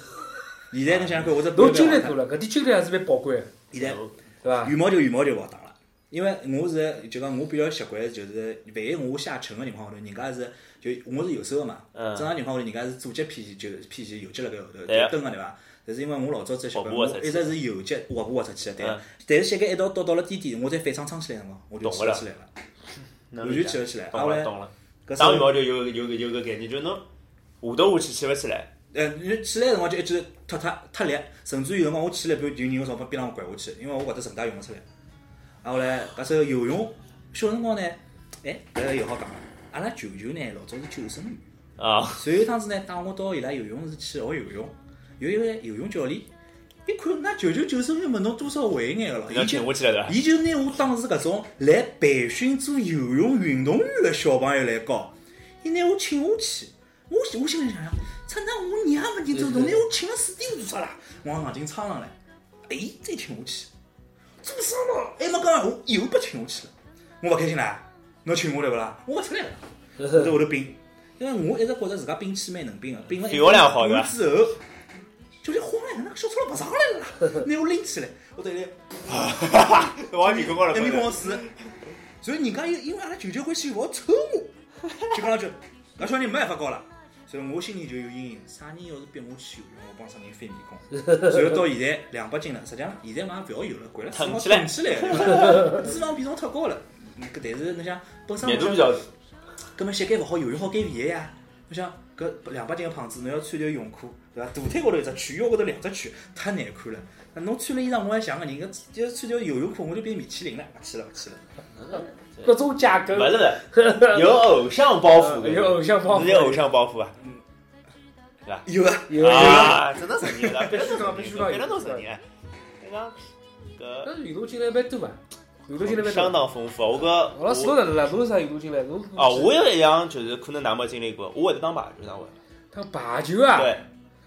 现在侬想想看，我这侬经历过了，哦搿点经历还是蛮宝贵个，现在对啊伐？羽毛球羽毛球勿好打了，因为我是就讲我比较习惯就是，万一我下沉个情况下头，人家是就我是右手个嘛，嗯正常情况下头人家是左脚偏前就偏前右脚辣盖后头就对啊蹲个对伐？但是因为我老早子习惯，跑步我的出去一直是右脚滑步滑出去个，对啊嗯。但是膝盖一到到到了低点，我再反撑撑起来个辰光，我就懂起了勿起来了。完完全起勿起来懂啊了我懂了。 搿打羽时候，毛球有有有个概念，就是侬下头下去起勿起来，呃，你起来个辰光就一直脱脱脱力，甚至于有辰光我起来一半，就人从旁边浪掼下去，因为我搿搭韧带用勿出来。啊，后来搿时候游泳，小辰光呢，哎，搿个又好讲了。阿拉舅舅呢，老早是救生员，啊， 随后一趟子呢，带我到伊拉游泳池去学游泳，有一位游泳教练，一看㑚舅舅救生员嘛，侬多少会一眼个了，要伊挺就下去了对伐？伊就拿我当时搿种来培训做游泳运动员的小朋友来教，伊拿我请下去，我心我心里想想，趁那我娘勿认得，侬拿我请了水底做啥啦？我硬劲撑上来，哎，再请下去，做啥嘛？还没讲闲话，又被请下去了，我勿开心啦，侬请我来勿啦？我勿出来了。后头 搿我头冰，因为我一直觉着自家冰气蛮能冰个，冰了肺活量好一对个吧之后，教练慌了，那个小车爬上来 了，拿我拎起来，我在那。往你公高了一米，公司，所以人家又因为阿拉舅舅关系勿好 抽我，就讲了句，搿小人没办法教了。所以我心里就有阴影，啥人要是逼我去游泳，我帮啥人翻面孔。然后到现在两百斤了，实际上现在嘛也勿要游了，掼了脂腾肪起来腾起来 了，脂肪比重太高了。嗯搿但是侬想，本身难度侬比想较，搿么膝盖勿好，游泳好减肥个呀。侬想搿两百斤个胖子，侬要穿条泳裤，对伐？大腿高头一只区，腰高头两只区，太难看了。那侬穿了衣裳，我还像个人，搿要穿条游泳裤，我就变米其林了，勿去了，勿去了。各种架构勿，是的， 有偶像包袱的，有偶像包你有偶袱，像包袱啊？有啊，有有。啊，真的承认了，别必须讲必须讲别人都承认。就讲搿但是运动经历蛮多嘛，运动经历蛮相多。当丰富，啊我搿我老师侬哪能啦？侬有啥运动经历？侬啊，我有一样就是可能㑚没经历过，我会得打排球，哪会？他排球啊，对，